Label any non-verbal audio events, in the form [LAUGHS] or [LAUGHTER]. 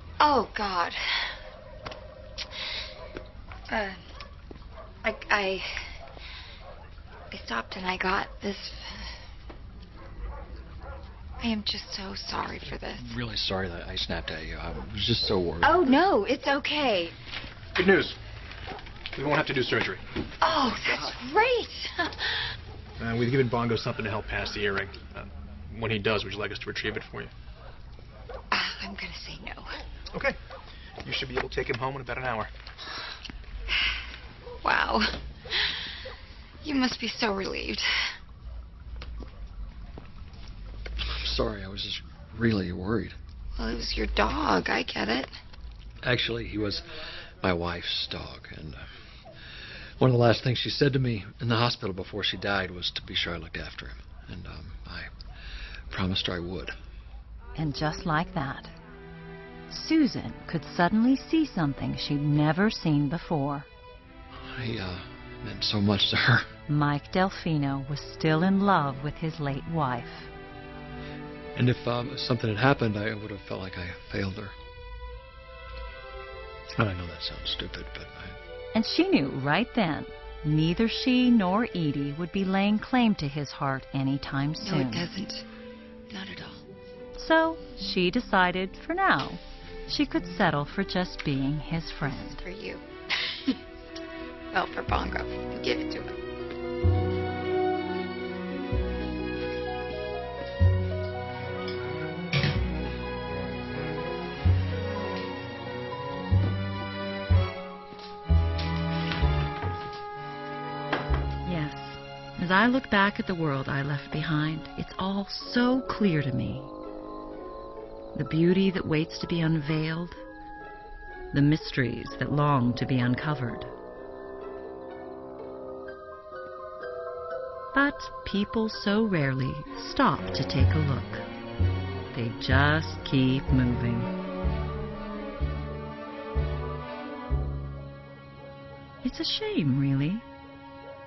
Oh God. Uh, I I I stopped and I got this. I am just so sorry for this. I'm really sorry that I snapped at you. I was just so worried. Oh no, it's okay. Good news. We won't have to do surgery. Oh, that's great. Uh, we've given Bongo something to help pass the earring. Uh, when he does, would you like us to retrieve it for you? I'm gonna say no. Okay. You should be able to take him home in about an hour. Wow. You must be so relieved. I'm sorry. I was just really worried. Well, it was your dog. I get it. Actually, he was my wife's dog, and uh, one of the last things she said to me in the hospital before she died was to be sure I looked after him, and um, I promised her I would. And just like that, Susan could suddenly see something she'd never seen before. I uh, meant so much to her. Mike Delfino was still in love with his late wife. And if um, something had happened, I would have felt like I failed her. And I know that sounds stupid, but I, And she knew right then neither she nor Edie would be laying claim to his heart anytime soon. No, soon. it doesn't. Not at all. So she decided for now she could settle for just being his friend. For you. [LAUGHS] well, for Bongo. Give it to him. Yes, as I look back at the world I left behind, it's all so clear to me. The beauty that waits to be unveiled, the mysteries that long to be uncovered. But people so rarely stop to take a look. They just keep moving. It's a shame, really.